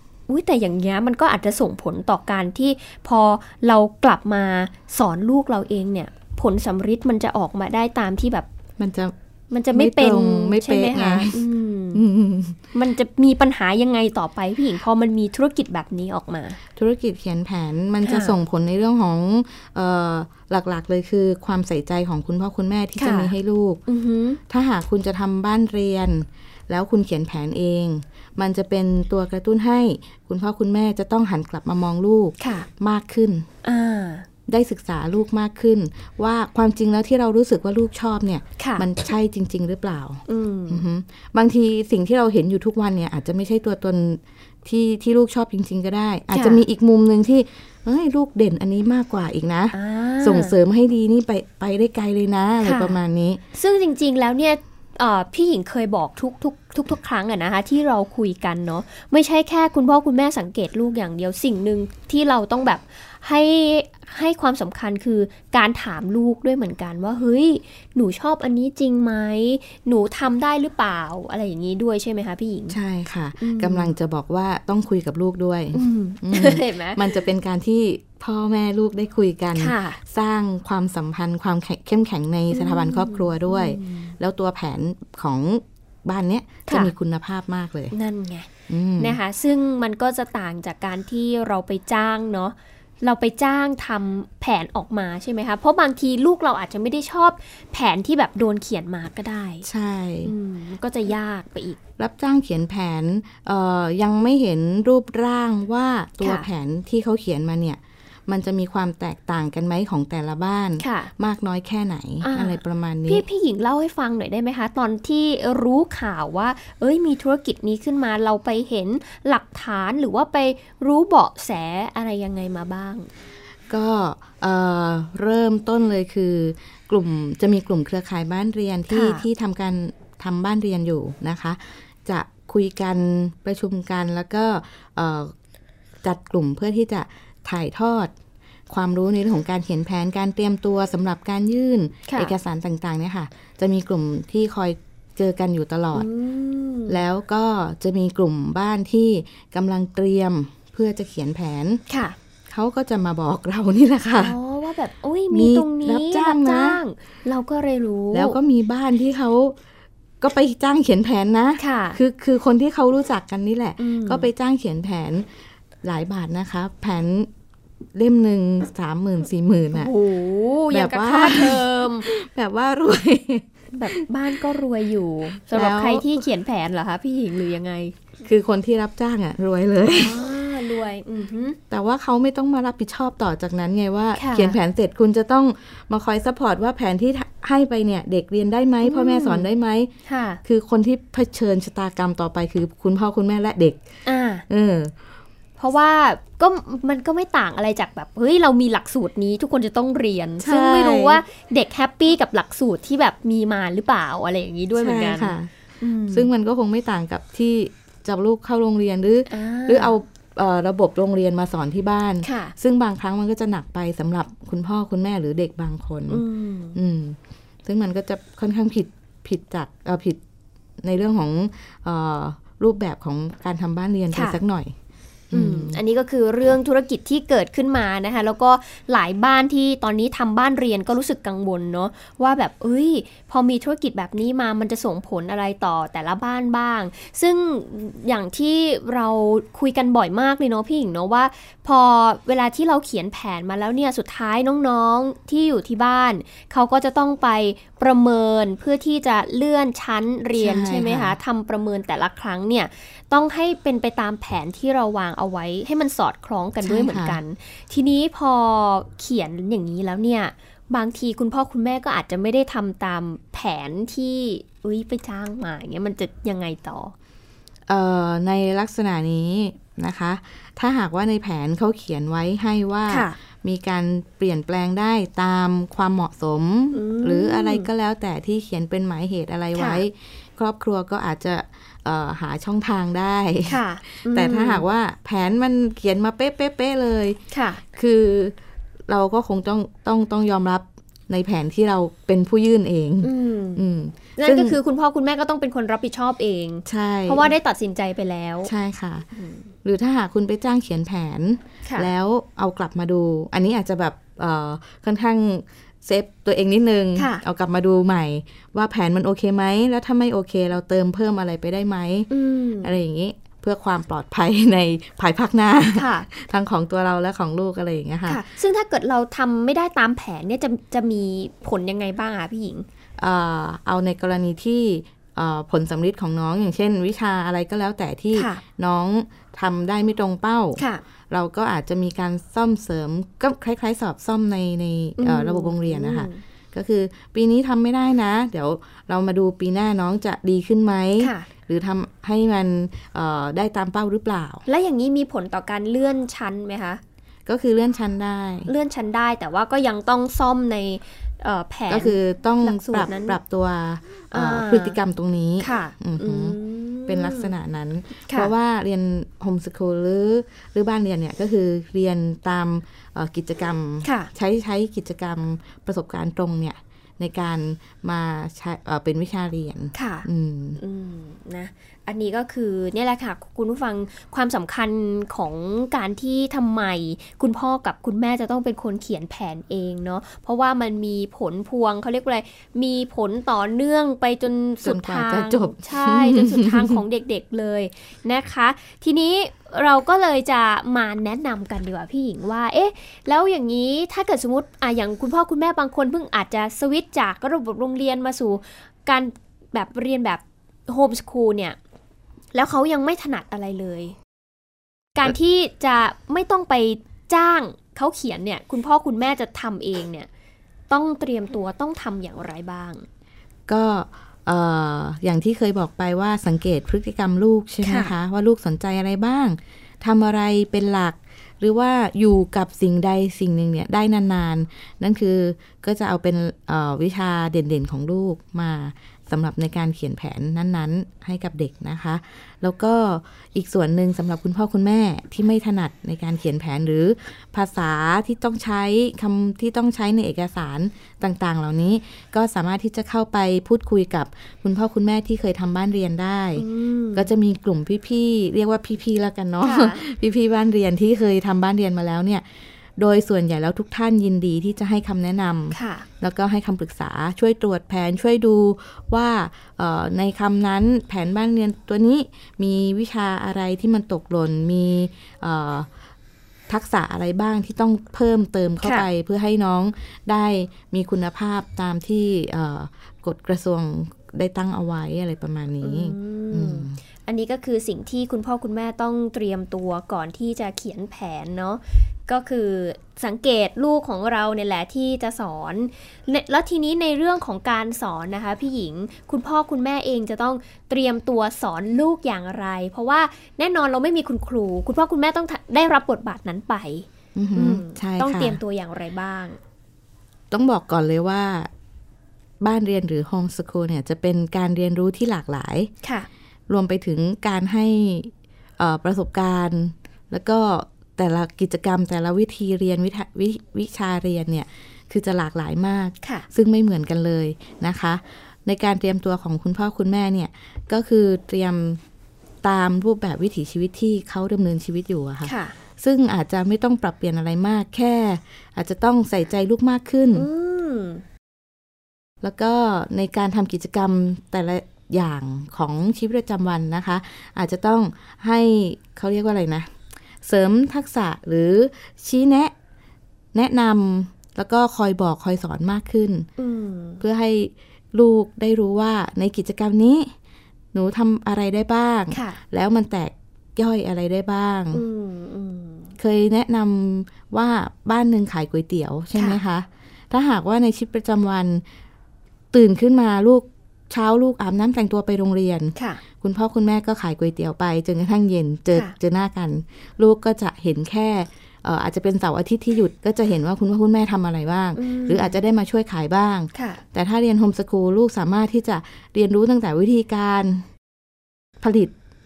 อุ้ยแต่อย่างเงี้ยมันก็อาจจะส่งผลต่อการที่พอเรากลับมาสอนลูกเราเองเนี่ย ผลสัมฤทธิ์มันจะออกมาได้ตามที่แบบ มันจะ มันจะไม่เป็น ไม่ตรงไม่ ใช่ไหม เป๊ะไง คะอืม อืม มันจะมีปัญหายังไงต่อไปพี่หญิงพอมันมีธุรกิจแบบนี้ออกมา ธุรกิจเขียนแผนมันจะ ค่ะ ส่งผลในเรื่องของเออหลักๆ เลยคือความใส่ใจของคุณพ่อคุณแม่ที่จะ ค่ะ มีให้ลูก อือหือ ถ้าหากคุณจะทำบ้านเรียน แล้วคุณเขียนแผนเอง มันจะเป็นตัวกระตุ้นให้ คุณพ่อคุณแม่จะต้องหันกลับมามองลูก ค่ะ มากขึ้น อ่า ได้ศึกษาลูกมากขึ้น ว่าความจริงแล้วที่เรารู้สึกว่าลูกชอบเนี่ย ค่ะ มันใช่จริง ๆ หรือเปล่า อืม อือฮึบางทีสิ่งที่เราเห็นอยู่ทุกวันเนี่ยอาจจะไม่ใช่ตัวตนที่ที่ลูกชอบจริง ๆ ก็ได้ อาจจะมีอีกมุมหนึ่งที่เอ้ยลูกเด่นอันนี้มากกว่าอีกนะ อ่า ส่งเสริมให้ดีนี่ไปไปได้ไกลเลยนะอะไร ค่ะ ประมาณนี้ ซึ่งจริงๆ แล้วเนี่ยเอ่อพี่หญิงเคยบอกทุกทุกทุกทุกครั้งอะนะคะที่เราคุยกันเนาะไม่ใช่แค่คุณพ่อคุณแม่สังเกตลูกอย่างเดียวสิ่งหนึ่งที่เราต้องแบบให้ให้ความสำคัญคือการถามลูกด้วยเหมือนกันว่าเฮ้ยหนูชอบอันนี้จริงไหมหนูทำได้หรือเปล่าอะไรอย่างนี้ด้วยใช่ไหมคะพี่หญิง ใช่ค่ะ อืม กำลังจะบอกว่าต้องคุยกับลูกด้วย อืม อืม เห็นไหม มันจะเป็นการที่พ่อแม่ลูกได้คุยกัน ค่ะ สร้างความสัมพันธ์ความแข็งเข้มแข็งในสถาบันครอบครัวด้วย แล้วตัวแผนของบ้านเนี้ยจะ ค่ะ มีคุณภาพมากเลย นั่นไง อืม นะคะซึ่งมันก็จะต่างจากการที่เราไปจ้างเนาะเราไปจ้างทำแผนออกมาใช่ไหมคะเพราะบางทีลูกเราอาจจะไม่ได้ชอบแผนที่แบบโดนเขียนมาก็ได้ ใช่ อืมมันก็จะยากไปอีก รับจ้างเขียนแผนเอ่อยังไม่เห็นรูปร่างว่าตัว ค่ะ แผนที่เขาเขียนมาเนี่ย มันจะมีความแตกต่างกันไหมของแต่ละบ้าน ค่ะ มากน้อยแค่ไหน อ่า อะไรประมาณนี้ พี่พี่หญิงเล่าให้ฟังหน่อยได้ไหมคะ ตอนที่รู้ข่าวว่า เอ้ยมีธุรกิจนี้ขึ้นมาเราไปเห็นหลักฐานหรือว่าไปรู้เบาะแสอะไรยังไงมาบ้าง ก็เอ่อเริ่มต้นเลยคือ กลุ่มจะมีกลุ่มเครือข่ายบ้านเรียนที่ ค่ะ ที่ทำการทำบ้านเรียนอยู่นะคะ จะคุยกันประชุมกันแล้วก็เอ่อจัดกลุ่มเพื่อที่จะถ่ายทอด ความรู้ในเรื่องของการเขียนแผนการเตรียมตัวสำหรับการยื่น ค่ะ เอกสารต่างๆเนี่ยค่ะ จะมีกลุ่มที่คอยเจอกันอยู่ตลอด อืม แล้วก็จะมีกลุ่มบ้านที่กำลังเตรียมเพื่อจะเขียนแผน ค่ะ เขาก็จะมาบอกเรานี่แหละค่ะ อ๋อว่าแบบโอ้ยมี มี ตรงนี้ รับจ้างนะ งเราก็เลยรู้ แล้วก็มีบ้านที่เขาก็ไปจ้างเขียนแผนนะ ค่ะ คือคือคนที่เขารู้จักกันนี่แหละ อืม ก็ไปจ้างเขียนแผนหลายบาทนะคะ แผนเล่มหนึ่งสามหมื่นสี่หมื่นอะ โอ้โห แบบ ยังกับ ว่า ค่าเทอม แบบว่ารวย แบบ บ้านก็รวยอยู่สำหรับ แล้ว ใครที่เขียนแผนเหรอคะพี่หญิงหรือยังไง คือคนที่รับจ้างอะรวยเลย อ่ารวย อือฮึ แต่ว่าเขาไม่ต้องมารับผิดชอบต่อจากนั้นไงว่า ค่ะ เขียนแผนเสร็จคุณจะต้องมาคอยซัพพอร์ตว่าแผนที่ให้ไปเนี่ย เด็กเรียนได้ไหมพ่อแม่สอนได้ไหม ค่ะ คือคนที่เผชิญชะตากรรมต่อไปคือคุณพ่อคุณแม่และเด็ก อ่า เออ เพราะว่าก็มันก็ไม่ต่างอะไรจากแบบเฮ้ยเรามีหลักสูตรนี้ทุกคนจะต้องเรียน ใช่ ซึ่งไม่รู้ว่าเด็กแฮปปี้กับหลักสูตรที่แบบมีมาหรือเปล่าอะไรอย่างนี้ด้วยเหมือนกัน ใช่ค่ะ อืม ซึ่งมันก็คงไม่ต่างกับที่จับลูกเข้าโรงเรียนหรือ า หรือเอาเอ่อระบบโรงเรียนมาสอนที่บ้าน ค่ะ ซึ่งบางครั้งมันก็จะหนักไปสำหรับคุณพ่อคุณแม่หรือเด็กบางคน อืม อืมซึ่งมันก็จะค่อนข้างผิดผิดจากเอ่อผิดในเรื่องของเออรูปแบบของการทำบ้านเรียนไปสักหน่อย อืมอันนี้ก็คือเรื่องธุรกิจที่เกิดขึ้นมานะคะ แล้วก็หลายบ้านที่ตอนนี้ทำบ้านเรียนก็รู้สึกกังวลเนาะ ว่าแบบเอ้ย พอมีธุรกิจแบบนี้มามันจะส่งผลอะไรต่อแต่ละบ้านบ้าง ซึ่งอย่างที่เราคุยกันบ่อยมากเลยเนาะพี่หญิงเนาะว่า พอเวลาที่เราเขียนแผนมาแล้วเนี่ยสุดท้ายน้องๆที่อยู่ที่บ้าน เขาก็จะต้องไปประเมินเพื่อที่จะเลื่อนชั้นเรียน ใช่ ใช่ไหมคะ ค่ะ ทำประเมินแต่ละครั้งเนี่ยต้องให้เป็นไปตามแผนที่เราวางเอาไว้ ให้มันสอดคล้องกันด้วยเหมือนกัน ทีนี้พอเขียนอย่างนี้แล้วเนี่ย บางทีคุณพ่อคุณแม่ก็อาจจะไม่ได้ทำตามแผนที่อุ้ยไปจ้างมาอย่างเงี้ยมันจะยังไงต่อ เอ่อในลักษณะนี้นะคะ ถ้าหากว่าในแผนเขาเขียนไว้ให้ว่า มีการเปลี่ยนแปลงได้ตามความเหมาะสม อืม หรืออะไรก็แล้วแต่ที่เขียนเป็นหมายเหตุอะไรไว้ ครอบครัวก็อาจจะเอ่อหาช่องทางได้ ค่ะ แต่ถ้าหาก อืม ว่าแผนมันเขียนมาเป๊ะๆๆเลย ค่ะ คือเราก็คงต้องต้องต้องยอมรับในแผนที่เราเป็นผู้ยื่นเอง อืม อืม นั่นก็คือคุณพ่อคุณแม่ก็ต้องเป็นคนรับผิดชอบเอง ใช่ เพราะว่าได้ตัดสินใจไปแล้ว ใช่ค่ะ อืม หรือถ้าหากคุณไปจ้างเขียนแผน ค่ะ แล้วเอากลับมาดู อันนี้อาจจะแบบเอ่อค่อนข้างเซฟตัวเองนิดนึง ค่ะ เอากลับมาดูใหม่ ว่าแผนมันโอเคไหม แล้วถ้าไม่โอเคเราเติมเพิ่มอะไรไปได้ไหม อืม อะไรอย่างนี้ เพื่อความปลอดภัย ในภายภาคหน้า ค่ะ ทั้งของตัวเราและของลูกอะไรอย่างเงี้ยค่ะ ค่ะ ซึ่งถ้าเกิดเราทำไม่ได้ตามแผนเนี่ยจะจะมีผลยังไงบ้างอะพี่หญิง เอ่อเอาในกรณีที่เ เอ่อผลสำลิดของน้องอย่างเช่น วิชาอะไรก็แล้วแต่ที่ ค่ะ น้องทำได้ไม่ตรงเป้า ค่ะ เราก็อาจจะมีการซ่อมเสริมก็คล้าย ๆ สอบซ่อมในในเอ่อ อืม ระบบโรงเรียนนะคะ ก็คือปีนี้ทำไม่ได้นะ เดี๋ยวเรามาดูปีหน้าน้องจะดีขึ้นไหม ค่ะ หรือทำให้มันเอ่อได้ตามเป้าหรือเปล่า และอย่างนี้มีผลต่อการเลื่อนชั้นไหมคะ ก็คือเลื่อนชั้นได้ เลื่อนชั้นได้แต่ว่าก็ยังต้องซ่อมในเอ่อแผน ก็คือต้อง หลักสู ป ต รั ร บ นั้น ปรับตัวเอ่ออา พฤติกรรมตรงนี้ ค่ะ อือหือ อืม เป็นลักษณะนั้น ค่ะ เพราะว่าเรียนโฮมสคูลหรือหรือบ้านเรียนเนี่ยก็คือเรียนตามเอ่อกิจกรรม ค่ะ ใช้ใช้กิจกรรมประสบการณ์ตรงเนี่ยในการมาใช้เอ่อเป็นวิชาเรียน ค่ะ อืม อืมนะอันนี้ก็คือเนี่ยแหละค่ะ คุณผู้ฟังความสำคัญของการที่ทำไม คุณพ่อกับคุณแม่จะต้องเป็นคนเขียนแผนเองเนาะเพราะว่ามันมีผลพวงเขาเรียกว่าอะไรมีผลต่อเนื่องไปจนสุด จนกว่า ทาง จะจบ ใช่ จนสุดทางของเด็กๆเลยนะคะ ทีนี้เราก็เลยจะมาแนะนำกันดีกว่าพี่หญิงว่าเอ๊ะ แล้วอย่างนี้ถ้าเกิดสมมติอ่ะอย่างคุณพ่อคุณแม่บางคนเพิ่งอาจจะสวิตช์จากระบบโรงเรียนมาสู่การแบบเรียนแบบโฮมสคูลเนี่ย แล้วเขายังไม่ถนัดอะไรเลย การที่จะไม่ต้องไปจ้างเขาเขียนเนี่ย คุณพ่อคุณแม่จะทำเองเนี่ย ต้องเตรียมตัวต้องทำอย่างไรบ้าง ก็เอ่ออย่างที่เคยบอกไปว่าสังเกตพฤติกรรมลูกใช่ไหม ค่ะ คะ ว่าลูกสนใจอะไรบ้างทำอะไรเป็นหลัก หรือว่าอยู่กับสิ่งใดสิ่งหนึ่งเนี่ยได้นานๆ นั่นคือก็จะเอาเป็นเอ่อวิชาเด่นๆของลูกมาสำหรับในการเขียนแผนนั้นๆ ให้กับเด็กนะคะ แล้วก็อีกส่วนหนึ่งสำหรับคุณพ่อคุณแม่ที่ไม่ถนัดในการเขียนแผนหรือภาษาที่ต้องใช้คำที่ต้องใช้ในเอกสารต่างๆ เหล่านี้ ก็สามารถที่จะเข้าไปพูดคุยกับคุณพ่อคุณแม่ที่เคยทำบ้านเรียนได้ อืม ก็จะมีกลุ่มพี่ๆ เรียกว่าพี่ๆแล้วกันเนาะ ค่ะ พี่ๆบ้านเรียนที่เคยทำบ้านเรียนมาแล้วเนี่ย โดยส่วนใหญ่แล้วทุกท่านยินดีที่จะให้คำแนะนำ ค่ะ แล้วก็ให้คำปรึกษาช่วยตรวจแผนช่วยดูว่าเอ่อในคำนั้นแผนบ้านเรียนตัวนี้มีวิชาอะไรที่มันตกหล่นมีเอ่อทักษะอะไรบ้างที่ต้องเพิ่มเติมเข้า ค่ะ ไป เพื่อให้น้องได้มีคุณภาพตามที่เอ่อกฎกระทรวงได้ตั้งเอาไว้อะไรประมาณนี้ อืม อันนี้ก็คือสิ่งที่คุณพ่อคุณแม่ต้องเตรียมตัวก่อนที่จะเขียนแผนเนาะก็คือสังเกตลูกของเราเนี่ยแหละที่จะสอนและแล้วทีนี้ในเรื่องของการสอนนะคะพี่หญิงคุณพ่อคุณแม่เองจะต้องเตรียมตัวสอนลูกอย่างไร เพราะว่าแน่นอนเราไม่มีคุณครู คุณพ่อคุณแม่ต้องได้รับบทบาทนั้นไป อือหื อื อ ม ใช่ ต้อง ค่ะ เตรียมตัวอย่างไรบ้าง ต้องบอกก่อนเลยว่า บ้านเรียนหรือโฮมสคูลเนี่ยจะเป็นการเรียนรู้ที่หลากหลาย ค่ะ รวมไปถึงการให้เอ่อประสบการณ์ แล้วก็แต่ละกิจกรรมแต่ละวิธีเรียนวิทะววิชาเรียนเนี่ยคือจะหลากหลายมาก ค่ะ ซึ่งไม่เหมือนกันเลยนะคะ ในการเตรียมตัวของคุณพ่อคุณแม่เนี่ยก็คือเตรียมตามรูปแบบวิถีชีวิตที่เขาดำเนินชีวิตอยู่อะค่ะ ค่ะ ซึ่งอาจจะไม่ต้องปรับเปลี่ยนอะไรมากแค่ อาจจะต้องใส่ใจลูกมากขึ้น อืม แล้วก็ในการทำกิจกรรมแต่ละอย่างของชีวิตประจำวันนะคะ อาจจะต้องให้เขาเรียกว่าอะไรนะ เสริมทักษะหรือชี้แนะ แนะนำแล้วก็คอยบอกคอยสอนมากขึ้น อืม เพื่อให้ลูกได้รู้ว่าในกิจกรรมนี้ หนูทำอะไรได้บ้าง ค่ะ แล้วมันแตกย่อยอะไรได้บ้าง อืมอืม เคยแนะนำว่าบ้านหนึ่งขายก๋วยเตี๋ยวใช่ไหมคะ ถ้าหากว่าในชีวิตประจำวันตื่นขึ้นมาลูกเช้าลูกอาบน้ำแต่งตัวไปโรงเรียน ค่ะ คุณพ่อคุณแม่ก็ขายก๋วยเตี๋ยวไปจนกระทั่งเย็นเจอ ค่ะ เจอหน้ากัน ลูกก็จะเห็นแค่เอ่ออาจจะเป็นเสาร์อาทิตย์ที่หยุดก็จะเห็นว่าคุณพ่อคุณแม่ทำอะไรบ้าง ม หรืออาจจะได้มาช่วยขายบ้าง ค่ะ แต่ถ้าเรียนโฮมสกูลลูกสามารถที่จะเรียนรู้ตั้งแต่วิธีการผลิต